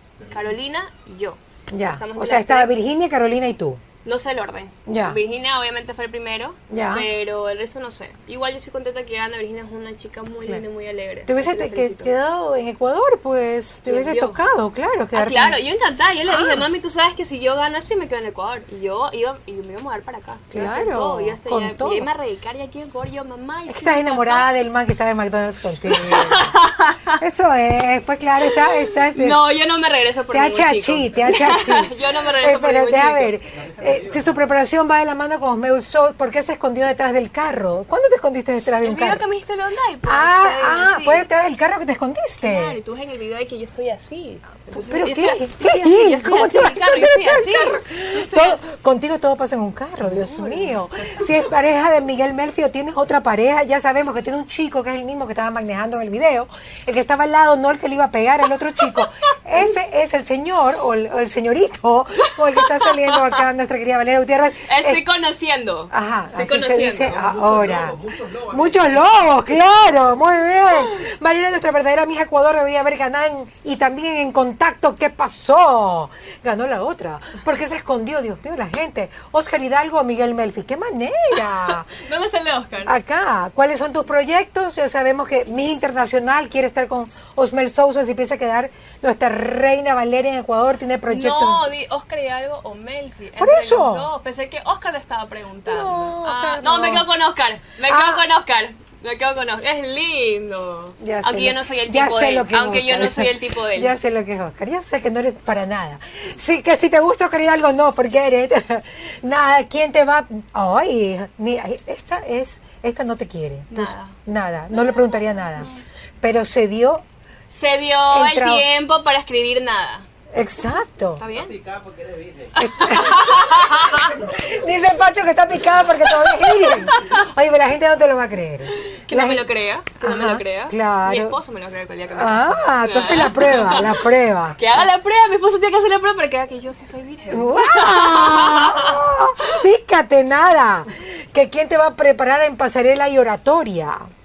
Carolina y yo. Ya. Estamos O en sea, las estaba tres. Virginia, Carolina y tú. No sé el orden. Ya. Virginia obviamente fue el primero, Ya. pero el resto no sé. Igual yo estoy contenta que Ana Virginia es una chica muy linda y muy alegre. Te hubieses así que la te- que- felicito. quedado en Ecuador, pues te ¿Quién hubiese vio? tocado, claro. Ah, quedarte en- Ah. claro, yo encantada. Yo le dije, mami, tú sabes que si yo gano esto, yo me quedo en Ecuador. Y yo iba, y me iba a mudar para acá. Iba a hacer Claro, todo, iba a hacer- con ya- todo. Y iba a radicar y aquí en Ecuador. Yo, mamá, yo Es que soy estás de enamorada del man que está en McDonald's contigo. Eso es, pues claro, está... está papá. No, yo no me regreso por te ha ningún chachi, chico. te ha chachi. Yo no me regreso por pero ningún deja chico. ver, eh, si su preparación va de la mano con Osmeul Show, ¿por qué se escondió detrás del carro? ¿Cuándo te escondiste detrás de El un video carro? que me hiciste en la online. pues, está bien, Ah, ah, sí. fue detrás del carro que te escondiste. Claro, y tú ves en el video de que yo estoy así. Entonces, Pero yo qué, estoy- qué yo estoy bien, así, ¿cómo así, te vas a así, claro, yo estoy esconder así. detrás del Yo estoy carro? así. Todo- contigo todo pasa en un carro, Dios mío. Si es pareja de Miguel Melfi o tienes otra pareja, ya sabemos que tiene un chico que es el mismo que estaba manejando en el video, el que estaba al lado, no el que le iba a pegar al otro chico. Ese es el señor o el, o el señorito o el que está saliendo acá, nuestra querida Valeria Gutiérrez. Estoy Es- Ah. conociendo. Ajá, estoy así se conociendo. dice ahora. Muchos lobos, muchos lobos. Muchos lobos, claro, muy bien. Mariela, nuestra verdadera mija Ecuador, debería haber ganado en- y también en contacto. ¿Qué pasó? Ganó la otra. ¿Por qué se escondió? Dios mío, la gente. Oscar Hidalgo, Miguel Melfi, qué manera. ¿Dónde está el de Oscar? Acá, ¿cuáles son tus proyectos? Ya sabemos que Miss Internacional quiere estar con Osmel Sousa si piensa quedar nuestra reina Valeria en Ecuador. Tiene proyectos. No, di Oscar Hidalgo o Melfi. Por entre eso. los dos. Pensé que Oscar lo estaba preguntando. No, Ah, Oscar, no, no. me quedo con Oscar. Me Ah. quedo con Oscar. Me quedo con Oscar. Es lindo. Ya sé aunque yo lo- no soy el ya tipo sé de lo él. que es Aunque yo Oscar. no soy el tipo de él. Ya sé lo que es Oscar. Ya sé que no eres para nada. Sí, que si te gusta Oscar Hidalgo, no, porque eres. nada, ¿quién te va? Ay, ni- esta es. Esta no te quiere. Pues, Nada. nada. No le preguntaría nada. Pero se dio. Se dio el Entra- tiempo para escribir nada. Exacto. ¿Está bien? Picada porque eres virgen. Dice Pacho que está picada porque todavía es virgen. Oye, pero la gente no te lo va a creer. Que La no me gen- lo crea. Que no me Ajá, lo crea. claro. Mi esposo me lo cree el día que me case. Ah, entonces la prueba, la prueba. Que haga la prueba. Mi esposo tiene que hacer la prueba para que vea que yo sí soy virgen. ¡Wow! Fíjate nada. Que quién te va a preparar en pasarela y oratoria.